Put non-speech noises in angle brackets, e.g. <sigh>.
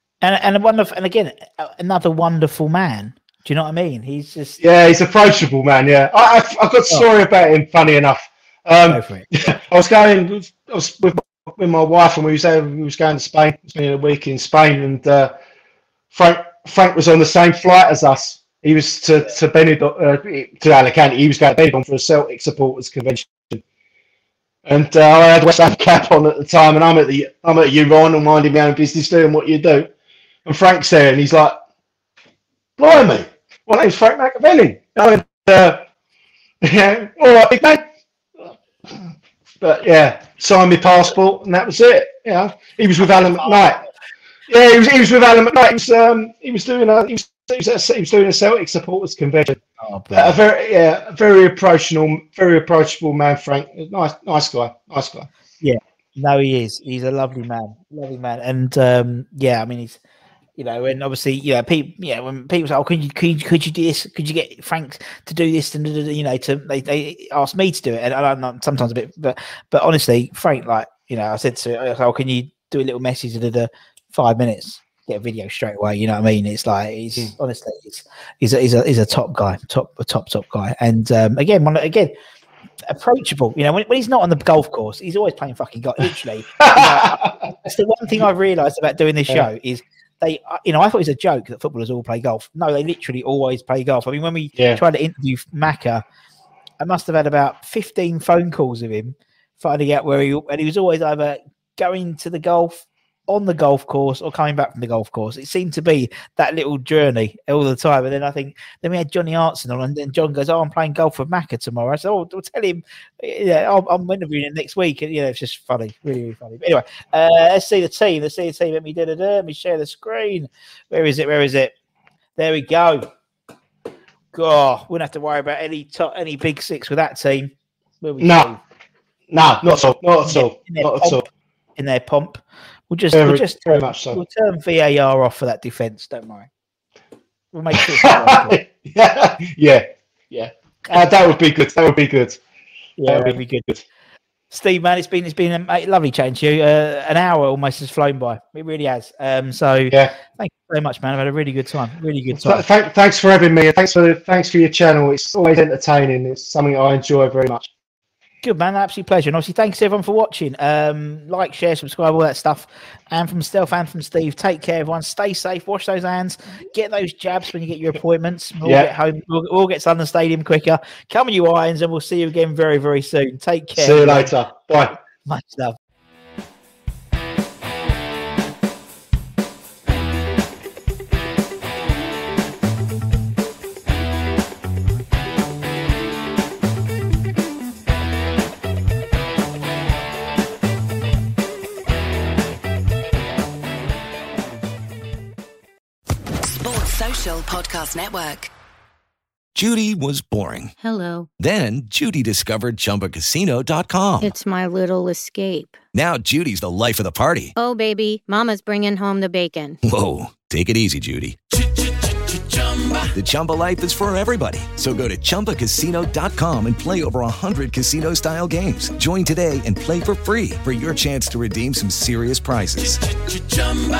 And and a wonderful, and again, another wonderful man. Do you know what I mean? He's just Yeah, he's approachable, man. Yeah, I, I've, I've got a story about him. Funny enough, um. <laughs> I was going, with- I was with, with my wife, and we was there, we was going to Spain, spending a week in Spain, and uh, Frank Frank was on the same flight as us. He was to to Benidorm, uh, to Alicante. He was going to Benidorm for a Celtic supporters convention, and uh, I had West Ham cap on at the time, and I'm at the I'm at Uron and minding my own business, doing what you do. And Frank's there, and he's like, "Blimey, my name's Frank Machiavelli." I went, uh, <laughs> "Yeah, all right, big man." But yeah, signed my passport, and that was it. Know, he was with Allen McKnight. Yeah, he was. He was with Allen McKnight. He was. Um, he was doing a. He was, he was, at- he was doing a Celtic supporters convention. Oh, A very, yeah, a very approachable, very approachable man, Frank. Nice, nice guy, nice guy. Yeah, no, he is. He's a lovely man, lovely man, and um, yeah, I mean, he's you know, and obviously, you know, people, yeah, when people say, "Oh, could you, could you, could you do this? Could you get Frank to do this?" and da, da, da," you know, to they, they ask me to do it, and I know sometimes a bit, but but honestly, Frank, like you know, I said to, "Oh, can you do a little message in the five minutes?" Get a video straight away. You know what I mean? It's like he's honestly, he's he's a, he's a he's a top guy, top a top top guy, and um, again, one again approachable. You know, when, when he's not on the golf course, he's always playing fucking golf. Literally, <laughs> you know, that's the one thing I've realised about doing this Yeah. show is they, uh, you know, I thought it was a joke that footballers all play golf. No, they literally always play golf. I mean, when we Yeah. tried to interview Macca, I must have had about fifteen phone calls of him, finding out where he, and he was always either going to the golf on the golf course or coming back from the golf course. It seemed to be that little journey all the time. And then I think then we had Johnny Artson on, and then John goes, "Oh, I'm playing golf with Macca tomorrow." I said, "Oh, I'll tell him, yeah, I'll, I'm interviewing him next week." And you know, it's just funny, really, really funny. But anyway, uh, let's see the team. Let's see the team. Let me da da da. Let me share the screen. Where is it? Where is it? There we go. God, wouldn't have to worry about any top, any big six with that team. We, No. No, not at all. Not at all. In their Not at all. In their pomp. We'll just, Very, we'll just very turn, much so. we'll turn VAR off for that defence. Don't worry. We'll make sure. it's not <laughs> working. yeah, yeah, yeah. Uh, that would be good. That would be good. yeah, That it'll be good. Steve, man, it's been it's been a mate, lovely chatting to you. Uh, an hour almost has flown by. It really has. Um, so Yeah. thank you very much, man. I've had a really good time. Really good Th- time. thanks for having me. Thanks for thanks for your channel. It's always entertaining. It's something I enjoy very much. Good man, absolute pleasure. And obviously, thanks everyone for watching. Um, like, share, subscribe, all that stuff. And from Stealth and from Steve, take care, everyone. Stay safe, wash those hands, get those jabs when you get your appointments. We'll Yeah. get home, we'll, we'll get to London Stadium quicker. Come on, you irons, and we'll see you again very, very soon. Take care. See you later. Bye. Much love. Podcast Network. Judy was boring. Hello. Then Judy discovered ChumbaCasino.com. It's my little escape. Now Judy's the life of the party. Oh, baby, Mama's bringing home the bacon. Whoa, take it easy, Judy. The Chumba life is for everybody. So go to ChumbaCasino.com and play over 100 casino-style games. Join today and play for free for your chance to redeem some serious prizes.